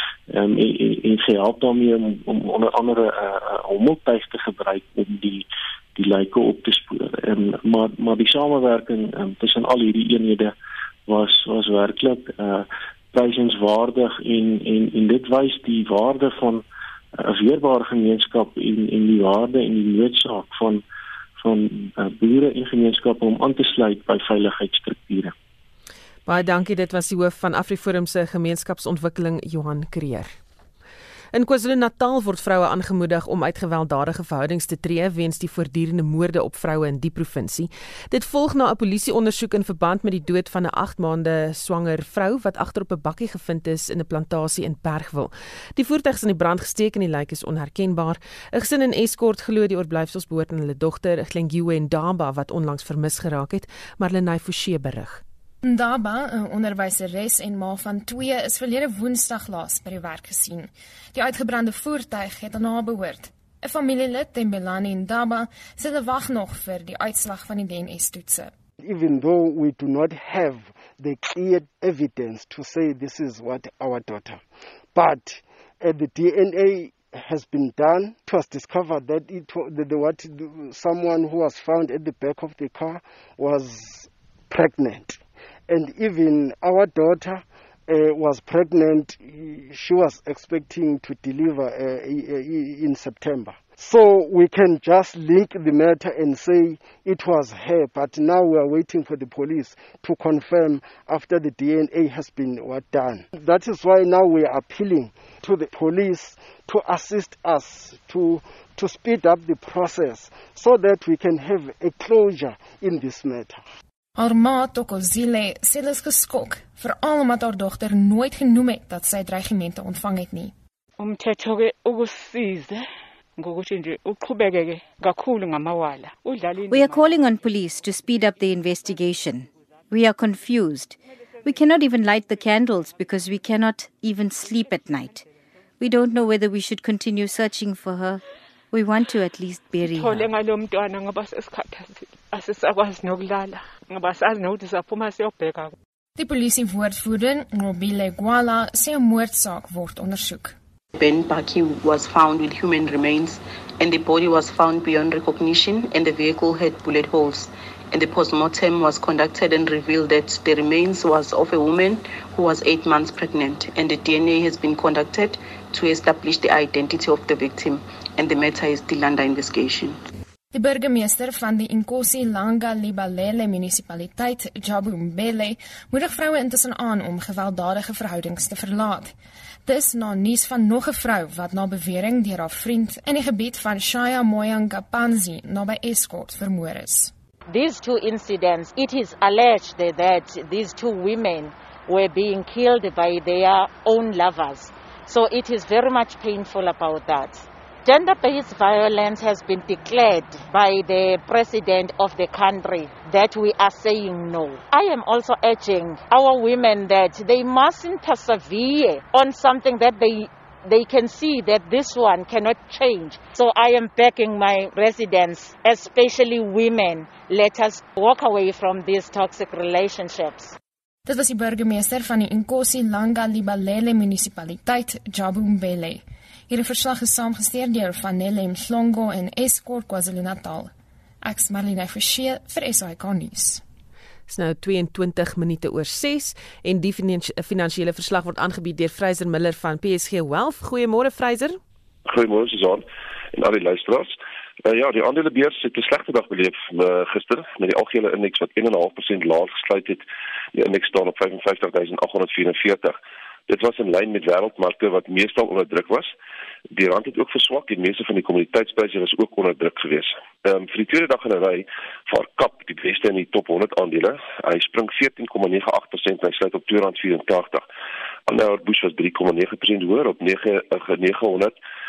um, en, en, en gehelp daarmee om, om onder andere uh, hommeltuig te gebruik om die die lyke op te spoor. En maar maar die samewerking um, tussen al hierdie eenhede was was werklik uh prysenswaardig en en en dit wys die waarde van 'n weerbare gemeenskap en en die waarde en die noodsaak van van uh, boere en gemeenskappe om aan te sluit by veiligheidsstrukture. Baie dankie, dit was die hoof van Afriforum se gemeenskapsontwikkeling Johan Creer. In KwaZulu-Natal word vroue aangemoedig om uit gewelddadige verhoudings te tree weens die voortdurende moorde op vroue in die provinsie. Dit volg na 'n polisieondersoek in verband met die dood van 'n 8 maande swanger vrou wat agter op 'n bakkie gevind is in 'n plantasie in Bergwil. Die voertuig is in die brand gesteek en die lijk is onherkenbaar. 'n Gesin in Escort glo die oorblyfsels behoort aan hulle dogter, Glengiwe Ndaba wat onlangs vermis geraak het, maar Lenay Forsie berig. Ndaba, 'n onderwyseres en ma van 2, is verlede Woensdag laas by die werk gesien. Die uitgebrande voertuig het aan haar behoort. 'n Familielid, Tembelani Ndaba, sê hulle wag nog vir die uitslag van die DNA-toetse. Even though we do not have the clear evidence to say this is what our daughter, but uh, the DNA has been done. It was discovered that it the, the what someone who was found at the back of the car was pregnant. And even our daughter uh, was pregnant. She was expecting to deliver uh, in September. So we can just link the matter and say it was her, but now we are waiting for the police to confirm after the DNA has been what done. That is why now we are appealing to the police to assist us to to speed up the process so that we can have a closure in this matter. Haar ma Tokozile sê dit is geskok, veral omdat haar dogter nooit genoem het dat sy dreigemente ontvang het nie. Umthetho ke ukusiza ngokuthi nje uqhubekeke kakhulu ngamawala. Udlala We are calling on police to speed up the investigation. We are confused. We cannot even light the candles because we cannot even sleep at night. We don't know whether we should continue searching for her. We want to at least bury her. Thole ngalomntwana ngoba sesikhathazile. Asisakwazi nokulala. ngoba sazi nokuthi saphuma siyobheka Die polisie woordvoerder Ngobile Gwala sê 'n moordsaak word ondersoek. Ben Baki was found with human remains and the body was found beyond recognition and the vehicle had bullet holes and the postmortem was conducted and revealed that the remains was of a woman who was 8 months pregnant and the DNA has been conducted to establish the identity of the victim and the matter is still under investigation. Die burgemeester van die Inkosi Langa Libalele munisipaliteit, Jabu Mbele, moedig vroue intussen aan om gewelddadige verhoudings te verlaat. Dis na nuus van nog 'n vrou wat na bewering deur haar vriend in die gebied van Shaya Moyanga Panzi naby Escort vermoor is. These two incidents, it is alleged that these two women were being killed by their own lovers. So it is very much painful about that. Gender based violence has been declared by the president of the country that we are saying no. I am also urging our women that they mustn't persevere on something that they they can see that this one cannot change. So I am begging my residents, especially women, let us walk away from these toxic relationships. Dit was die burgemeester van die Inkosi Langa Libalele munisipaliteit, Jabu. Hierdie verslag is saamgestel deur Vanelle Mhlongo en Escort KwaZulu-Natal. Ek's Marlene Forsie vir SAK nuus. Dis nou 22 minute oor 6 en die finansiële verslag word aangebied deur Fraser Miller van PSG Wealth. Goeiemôre Fraser. Goeiemôre Susan en al die luisteraars. Uh, ja, die aandelebeurs het 'n slegte dag beleef uh, gister met die algehele indeks wat 1.5% laag gesluit het. Die indeks staan op 55844. Dit was in lyn met wêreldmarkte wat meestal onder druk was. Die rand het ook verswak en meeste van die kommoditeitspryse was ook onder druk geweest. Ehm um, vir die tweede dag in 'n ry vaar Kap die beste in die top 100 aandele. Hy spring 14,98% en hy sluit op R284. Ander Bush was 3,9% hoër op 9 900 eh,